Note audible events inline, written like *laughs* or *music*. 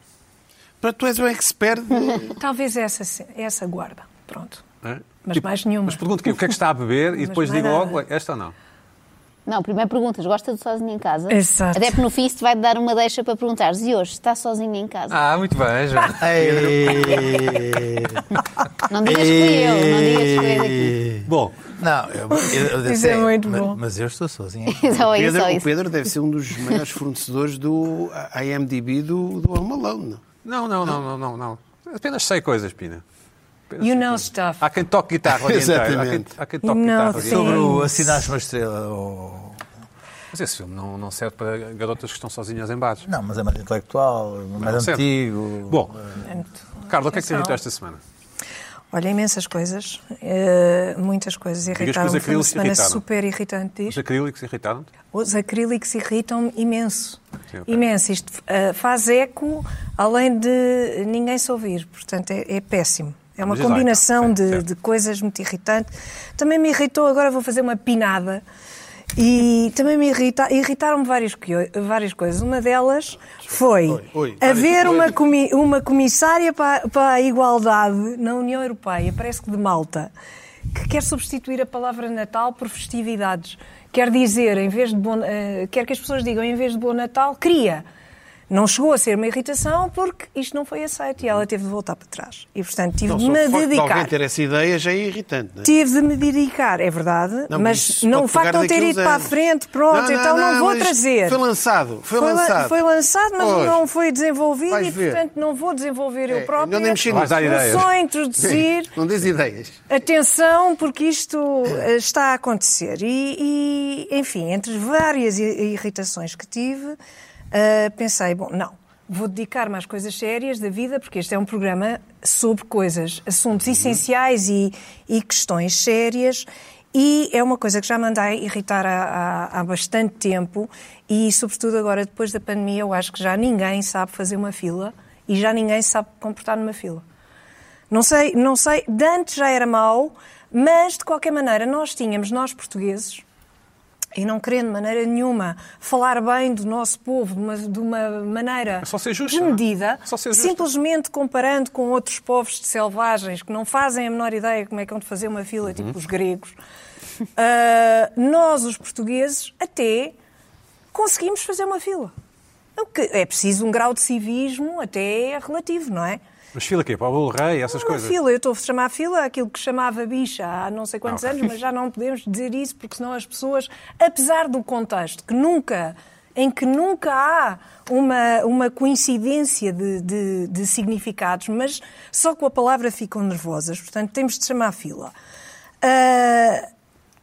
Para tu és *laughs* um expert. Talvez essa, se- essa guarda. Pronto. É? Mas mais nenhuma. Mas pergunto o que é que está a beber e Mas depois mais digo nada. logo, "Ué, esta ou não? Não, primeiro perguntas, gosta de sozinho em casa? Exato. Até porque no fim isto vai-te dar uma deixa para perguntares. E hoje, está sozinho em casa? Ah, muito bem, já. *laughs* Ei. Ah, Não digas que fui eu, não digas que fui eu é *laughs* daqui. Bom, Não, eu, eu, eu Isso é sei, muito mas, bom. Mas eu estou sozinho. Só Então é isso, Pedro, só o isso. Pedro deve ser um dos maiores fornecedores do IMDB do, do Home Alone. não, não, não, não, não, não. Apenas sei coisas, Pina. Apenas You sei know coisas. stuff. Há quem toque guitarra o dia inteiro. Há quem, Exatamente. há quem You toque know guitarra o dia things. inteiro. Sobre o Assinaste uma Estrela. ou- Mas esse filme não, não serve para garotas que estão sozinhas em bares. Não, mas é mais intelectual, mais Não serve. antigo. Bom, Portanto, Carla, o que é que te atenção. irritou esta semana? Olha, imensas coisas, eh, muitas coisas que os irritaram-me. Foi uma acrílicos semana irritaram. super irritante Os disto. acrílicos irritaram-te? Os acrílicos irritam-me imenso. Sim, ok. Imenso. Isto eh, faz eco além de ninguém se ouvir. Portanto, é, é péssimo. É uma Mas diz lá, combinação então. Sim, de- certo. de coisas muito irritante. Também me irritou, agora vou fazer uma pinada. E também me irrita, irritaram-me várias, quio- várias coisas. Uma delas foi Oi, oi, haver várias uma, coisas. comi- uma comissária para, para a igualdade na União Europeia, parece que de Malta, que quer substituir a palavra Natal por festividades. Quer dizer, em vez de bom, eh, quer que as pessoas digam em vez de bom Natal, cria. Não chegou a ser uma irritação porque isto não foi aceito e ela teve de voltar para trás. E, portanto, tive Não, de só o me facto de dedicar. alguém ter essa ideia já é irritante, não é? Tive de me dedicar, é verdade, Não, mas isso não o pode facto de pegar não ter daqui ido uns para a anos. frente, pronto, então não, vou mas isto trazer. Foi lançado, foi, Foi la- lançado. foi lançado, mas Pois. não foi desenvolvido Vais e, ver. portanto, não vou desenvolver É, eu próprio. não nem mexer Vais nisso. dar ideias. Vou só introduzir Não diz ideias. Atenção, porque isto eh, está a acontecer. E, e, enfim, entre várias i- irritações que tive, eh, pensei, bom, não, vou dedicar-me às coisas sérias da vida, porque este é um programa sobre coisas, assuntos essenciais e, e questões sérias. E é uma coisa que já me anda a irritar há, há- há bastante tempo e, sobretudo agora, depois da pandemia, eu acho que já ninguém sabe fazer uma fila e já ninguém sabe comportar numa fila. Não sei, não sei, de antes já era mau, mas de qualquer maneira nós tínhamos, nós portugueses, e não querendo de maneira nenhuma falar bem do nosso povo de uma, de uma maneira É só ser justa, não é? desmedida, É só ser justa. simplesmente comparando com outros povos de selvagens que não fazem a menor ideia como é que vão de fazer uma fila, Uhum. tipo os gregos, ah, nós, os portugueses, até conseguimos fazer uma fila. O que É preciso um grau de civismo até relativo, não é? Mas fila quê? Para o Bolo Rei, essas Uma coisas? Ah, fila, eu estou a chamar fila aquilo que chamava bicha há não sei quantos Ah, ok. anos, mas já não podemos dizer isso porque senão as pessoas, apesar do contexto que nunca, em que nunca há uma, uma coincidência de, de- de significados, mas só com a palavra ficam nervosas, portanto temos de chamar fila. Ah,